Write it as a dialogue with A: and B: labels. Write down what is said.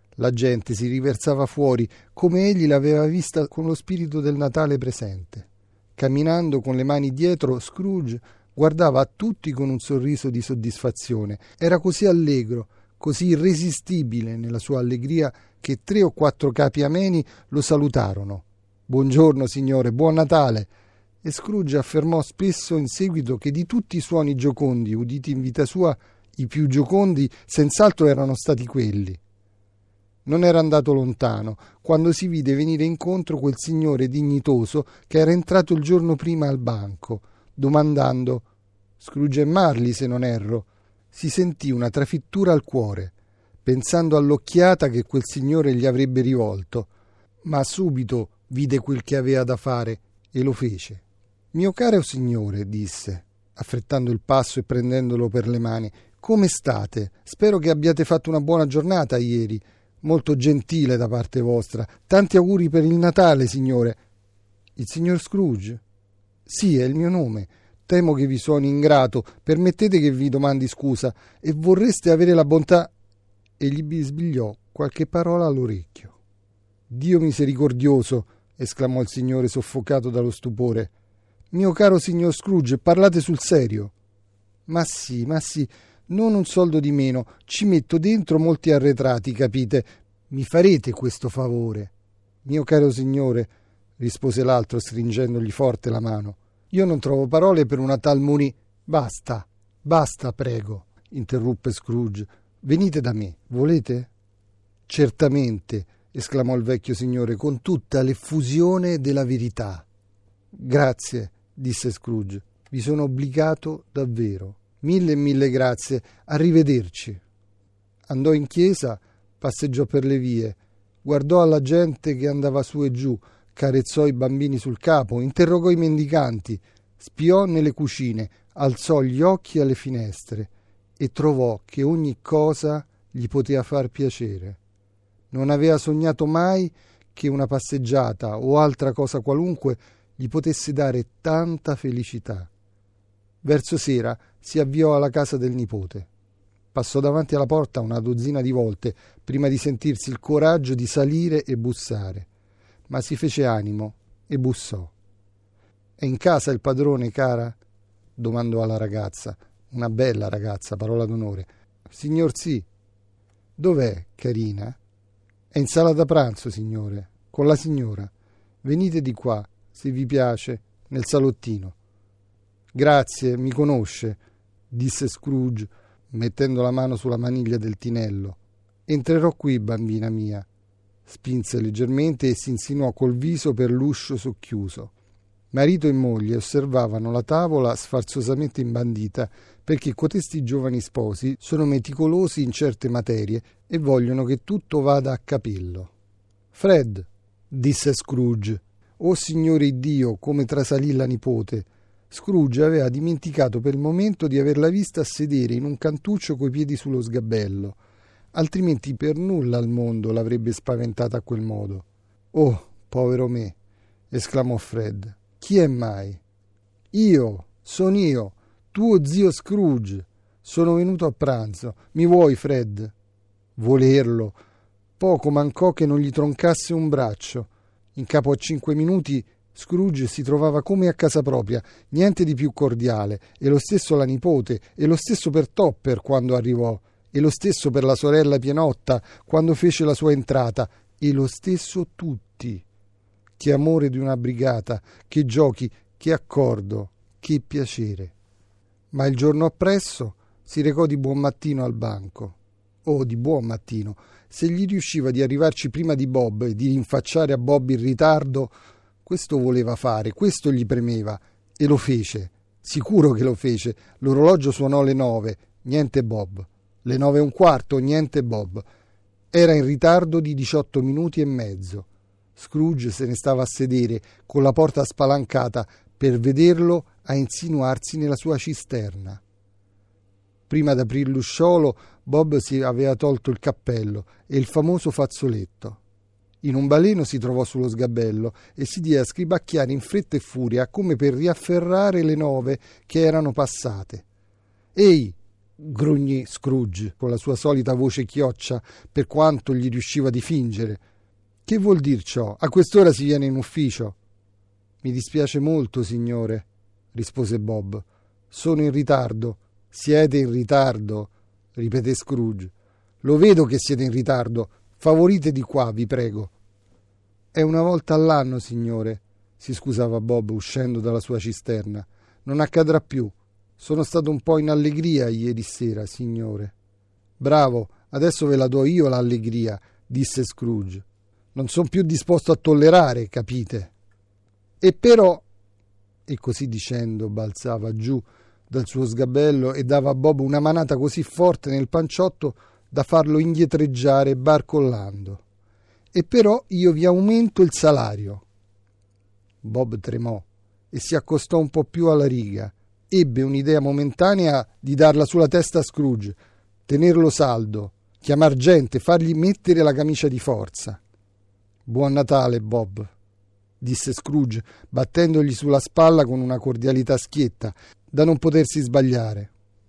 A: la gente si riversava fuori, come egli l'aveva vista con lo spirito del Natale presente. Camminando con le mani dietro, Scrooge guardava a tutti con un sorriso di soddisfazione. Era così allegro, così irresistibile nella sua allegria, che tre o quattro capi ameni lo salutarono. Buongiorno, signore, buon Natale! E Scrooge affermò spesso in seguito che di tutti i suoni giocondi uditi in vita sua, i più giocondi senz'altro erano stati quelli. Non era andato lontano quando si vide venire incontro quel signore dignitoso che era entrato il giorno prima al banco, domandando Scrooge e Marley, se non erro. Si sentì una trafittura al cuore, pensando all'occhiata che quel signore gli avrebbe rivolto, ma subito vide quel che aveva da fare e lo fece. Mio caro signore, disse, affrettando il passo e prendendolo per le mani, come state? Spero che abbiate fatto una buona giornata ieri molto gentile da parte vostra. Tanti auguri per il Natale, signore. Il signor Scrooge? Sì, è il mio nome. Temo che vi suoni ingrato. Permettete che vi domandi scusa e vorreste avere la bontà. E gli bisbigliò qualche parola all'orecchio. Dio misericordioso! esclamò il signore soffocato dallo stupore. Mio caro signor Scrooge, parlate sul serio. Ma sì, ma sì, non un soldo di meno, ci metto dentro molti arretrati, capite? Mi farete questo favore? Mio caro signore, rispose l'altro stringendogli forte la mano, io non trovo parole per una tal muni. Basta, basta, prego, interruppe Scrooge. Venite da me, volete? Certamente, esclamò il vecchio signore con tutta l'effusione della verità. Grazie, disse Scrooge, vi sono obbligato davvero. Mille e mille grazie, arrivederci. Andò in chiesa, passeggiò per le vie, guardò alla gente che andava su e giù, carezzò i bambini sul capo, interrogò i mendicanti, spiò nelle cucine, alzò gli occhi alle finestre e trovò che ogni cosa gli poteva far piacere. Non aveva sognato mai che una passeggiata o altra cosa qualunque gli potesse dare tanta felicità. Verso sera si avviò alla casa del nipote. Passò davanti alla porta una dozzina di volte prima di sentirsi il coraggio di salire e bussare, ma si fece animo e bussò. È in casa il padrone, cara? domandò alla ragazza, una bella ragazza, parola d'onore. Signor sì. Dov'è, carina? È in sala da pranzo, signore, con la signora. Venite di qua, se vi piace, nel salottino. Grazie, mi conosce, disse Scrooge, mettendo la mano sulla maniglia del tinello. Entrerò qui, bambina mia. Spinse leggermente e si insinuò col viso per l'uscio socchiuso. Marito e moglie osservavano la tavola sfarzosamente imbandita perché cotesti giovani sposi sono meticolosi in certe materie e vogliono che tutto vada a capello. Fred, disse Scrooge, o Signore Dio, come trasalì la nipote, Scrooge aveva dimenticato per il momento di averla vista sedere in un cantuccio coi piedi sullo sgabello, altrimenti per nulla al mondo l'avrebbe spaventata a quel modo. Oh, povero me! esclamò Fred. Chi è mai? Io, sono io, tuo zio Scrooge. Sono venuto a pranzo. Mi vuoi, Fred? Volerlo. Poco mancò che non gli troncasse un braccio. In capo a cinque minuti Scrooge si trovava come a casa propria, niente di più cordiale, e lo stesso la nipote, e lo stesso per Topper quando arrivò, e lo stesso per la sorella Pienotta quando fece la sua entrata, e lo stesso tutti. Che amore di una brigata, che giochi, che accordo, che piacere. Ma il giorno appresso si recò di buon mattino al banco. Oh, di buon mattino! Se gli riusciva di arrivarci prima di Bob e di rinfacciare a Bob il ritardo, questo voleva fare, questo gli premeva, e lo fece. Sicuro che lo fece. L'orologio suonò le nove, niente Bob. Le nove e un quarto, niente Bob. Era in ritardo di diciotto minuti e mezzo. Scrooge se ne stava a sedere, con la porta spalancata, per vederlo a insinuarsi nella sua cisterna. Prima d'aprir l'usciolo, Bob si aveva tolto il cappello e il famoso fazzoletto. In un baleno si trovò sullo sgabello e si diede a scribacchiare in fretta e furia come per riafferrare le nove che erano passate. Ehi! grugnì Scrooge con la sua solita voce chioccia per quanto gli riusciva di fingere. Che vuol dir ciò? A quest'ora si viene in ufficio. Mi dispiace molto, signore, rispose Bob. Sono in ritardo. Siete in ritardo, ripeté Scrooge. Lo vedo che siete in ritardo. Favorite di qua, vi prego. È una volta all'anno, signore, si scusava Bob uscendo dalla sua cisterna. Non accadrà più. Sono stato un po' in allegria ieri sera, signore. Bravo, adesso ve la do io l'allegria, disse Scrooge. Non sono più disposto a tollerare, capite? E però, e così dicendo balzava giù dal suo sgabello e dava a Bob una manata così forte nel panciotto da farlo indietreggiare barcollando e però io vi aumento il salario. Bob tremò e si accostò un po' più alla riga. Ebbe un'idea momentanea di darla sulla testa a Scrooge, tenerlo saldo, chiamar gente, fargli mettere la camicia di forza. Buon Natale, Bob, disse Scrooge, battendogli sulla spalla con una cordialità schietta, da non potersi sbagliare.